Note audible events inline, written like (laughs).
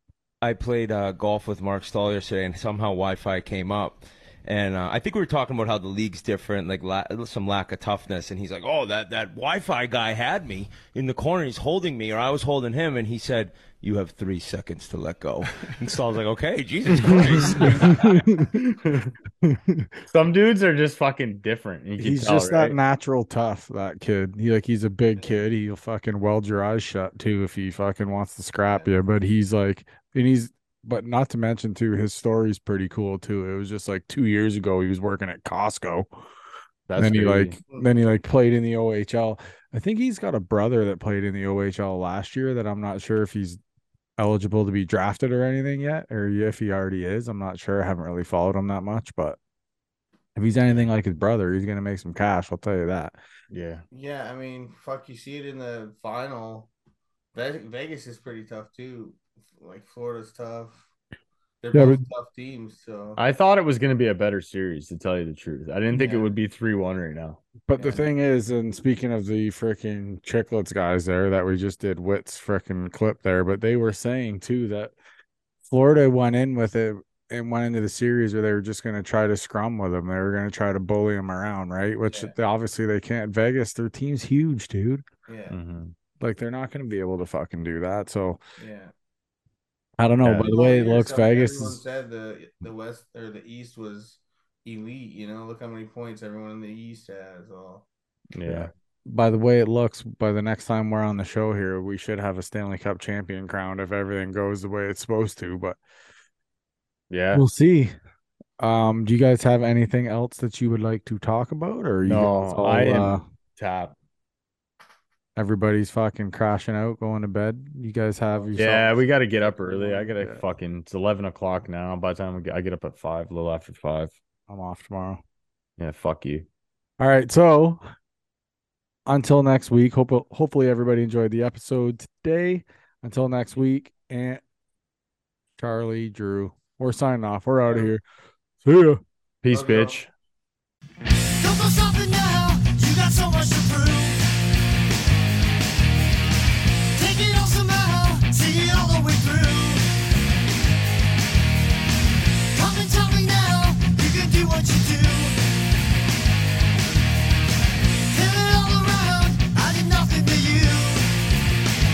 I played uh, golf with Mark Stahl yesterday, and somehow Wi-Fi came up. And uh, I think we were talking about how the league's different, like la- some lack of toughness. And he's like, "Oh, that that Wi-Fi guy had me in the corner. He's holding me, or I was holding him." And he said, "You have three seconds to let go." And Stahl's like, "Okay, Jesus Christ." (laughs) some dudes are just fucking different. You can He's tell, just right? that natural tough, that kid. He like he's a big kid. He'll fucking weld your eyes shut too if he fucking wants to scrap you. But he's like and he's but not to mention too, his story's pretty cool too. It was just like two years ago he was working at Costco. That's then he crazy. like then he like played in the OHL. I think he's got a brother that played in the OHL last year that I'm not sure if he's eligible to be drafted or anything yet, or if he already is. I'm not sure. I haven't really followed him that much, but if he's anything like his brother, he's gonna make some cash. I'll tell you that. Yeah. Yeah, I mean, fuck, you see it in the final. Ve- Vegas is pretty tough too. Like Florida's tough. They're Yeah, both tough teams, so I thought it was gonna be a better series, to tell you the truth. I didn't think it would be three one right now. But the thing is, and speaking of the freaking chicklets guys there that we just did Witt's freaking clip there, but they were saying too that Florida went in with it and went into the series where they were just going to try to scrum with them. They were going to try to bully them around, right? Which they- obviously they can't. Vegas, their team's huge, dude. yeah, Like they're not going to be able to fucking do that. So yeah. I don't know. Yeah. By the way, it Oh, Yeah, looks so Vegas Everyone is said the the West or the East was elite. You know, look how many points everyone in the East has. All Yeah. By the way it looks, by the next time we're on the show here, we should have a Stanley Cup champion crowned if everything goes the way it's supposed to. But Yeah. we'll see. Um, do you guys have anything else that you would like to talk about, or are you guys No, all, I am uh, tap. everybody's fucking crashing out, going to bed? You guys have yourself. Yeah, we got to get up early. I gotta fucking. It's eleven o'clock now. By the time we get, I get up at five, a little after five. I'm off tomorrow. Yeah, fuck you. All right, so until next week, hope hopefully everybody enjoyed the episode today. Until next week, and Charlie, Drew, we're signing off. We're out of here. See ya. Peace, bitch. Don't go stopping now. You got so much to prove.